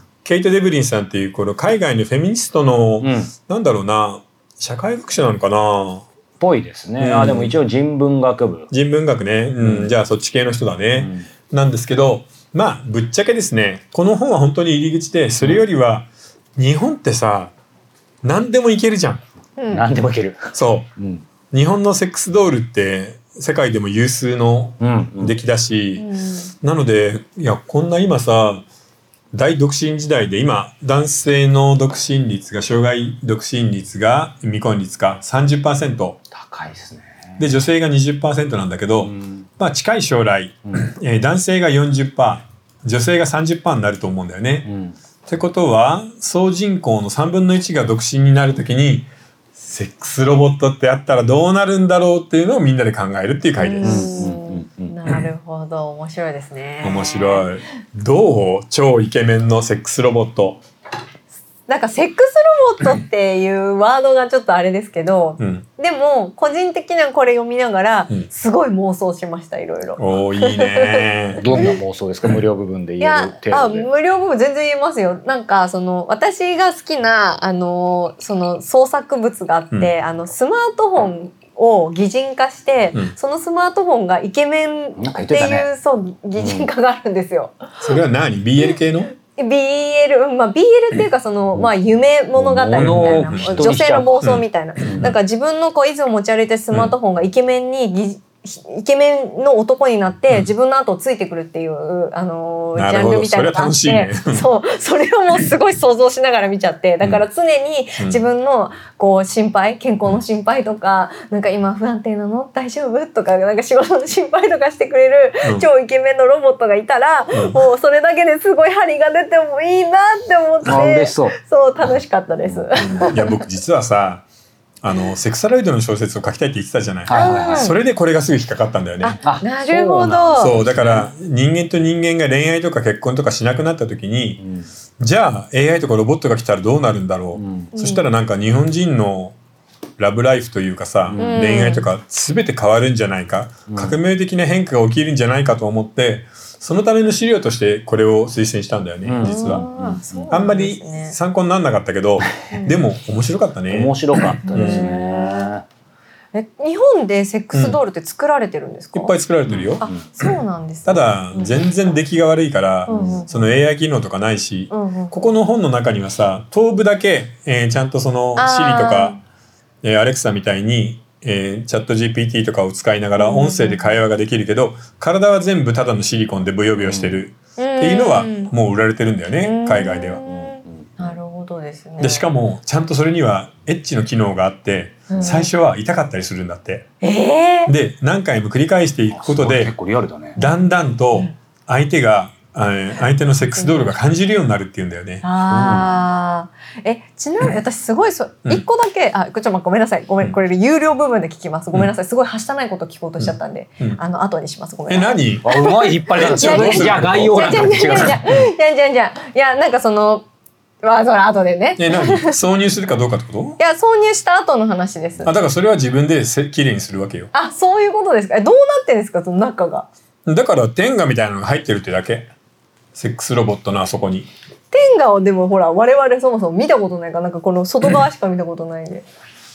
ケイト・デブリンさんっていうこの海外のフェミニストの、うんなんだろうな社会学者なのかなぽいですね。うんあ、でも一応人文学部。人文学ね、うんうんじゃあそっち系の人だうね、んなんですけどまあぶっちゃけですねこの本は本当に入り口でそれよりは日本ってさ何でもいけるじゃんうん何でもいける。そうん。う日本のセックスドールって世界でも有数のうん。出来だし、うんなのでいやこんな今さ大独身時代で今男性の独身率が障害独身率が未婚率が30%高いですね。で女性が20%なんだけど、うん、まあ近い将来、うん。えー男性が40%女性が30%になると思うんだよね。うん。ってことは総人口の3分の1が独身になるときにセックスロボットってあったらどうなるんだろうっていうのをみんなで考えるっていう回でうす。んうんうんなるほど、面白いですね。面い。白い。どう超イケメンのセックスロボット。なんかセックスロボットっていうワードがちょっとあれですけど、うん。でも個人的なこれ読みながらうんすごい妄想しました、いろいろ。おーいいね。どんな妄想ですか無料部分でい言えやる、程あ、度で。無料部分全然言えますよ。なんかその私が好きなあのその創作物があって、うあのスマートフォンを擬人化して、うんそのスマートフォンがイケメンなんか言っってていたう、ね。そう擬人化があるんですよ。それは何 ?BL 系の BL、うんまあ、BL っていうかその、まあ、夢物語みたい物をな一人女にし性ちゃうの妄想みたいな、んなんか自分のこういつも持ち歩いてるスマートフォンがイケメンにぎイケメンの男になって、うん自分の後をついてくるっていう、あのーなジるャほンどルみたいなのがあってそれは楽しいねそうそれをもうすごい想像しながら見ちゃってだから常にうん自分のこう心配健康の心配とか、なんか今不安定なの大丈夫とかなんか仕事の心配とかしてくれるうん超イケメンのロボットがいたら、うんもうそれだけですごい針が出てもいいなって思って、あ、嬉しそう。そう楽しかったです。いや、僕実はさ、あの、セクサロイドの小説を書きたいって言ってたじゃない。はいはいはい。それでこれがすぐ引っかかったんだよね。あなるほそうなど。そう、だから人間と人間が恋愛とか結婚とかしなくなった時に、うんじゃあ AI とかロボットが来たらどうなるんだろう、うんそしたらなんか日本人のラブライフというかさ、うん恋愛とか全て変わるんじゃないか、うん革命的な変化が起きるんじゃないかと思ってそのための資料としてこれを推薦したんだよね、うん実は。あーそうあんまなんでりすね参考にならなかったけど、でも面白かったね面。白かったですね。え日本でセックスドールって作られてるんですいか？っぱい作られてるよ。あそうなんです、ね。ただうん全然出来が悪いから、うんうんその AI 機能とかないし、うんうんここの本の中にはさ頭部だけ、えーちゃんとそのあ Siri ーとか、えー、Alexa みたいに、えー、チャット GPT とかを使いながらうんうん音声で会話ができるけど体は全部ただのシリコンでブヨブヨしてるっっていうのはもう売られてるんだよね海外では。なるほどですね。でしかもちゃんとそれにはエッチの機能があってうん最初は痛かったりするんだって。ええで何回も繰り返していくことあすごいで結構リアルだね。だんだんと相手があの相手のセックス道路が感じるようになるっていうんだよね。ああ、え、ちなみに私すごいそ、うん一個だけ、あ、ちょっとまごめんなさい、ごめうんん、これ有料部分で聞きます。ごめんなさい、すごいはしたないこと聞こうとしちゃったんで、うんあの後にします。ごめえ、んなさい。何あうまい引っ張り方いやいやいやじゃあ概要欄じゃとあじ違ゃあうじゃあじゃあじゃあじゃあいやなんかその、まあそれ後でね。え、何 挿入するかどうかってこいや挿入した後の話ですとあ、。だからそれは自分でせ綺麗にするわけよ。あ、そういうことですか。え、どうなってんですかその中が。だから天下みたいなのが入ってるってだけ。セックスロボットのあそこに。天下をでもほら我々そもそも見たことないからなんかこの外側しか見たことないんで。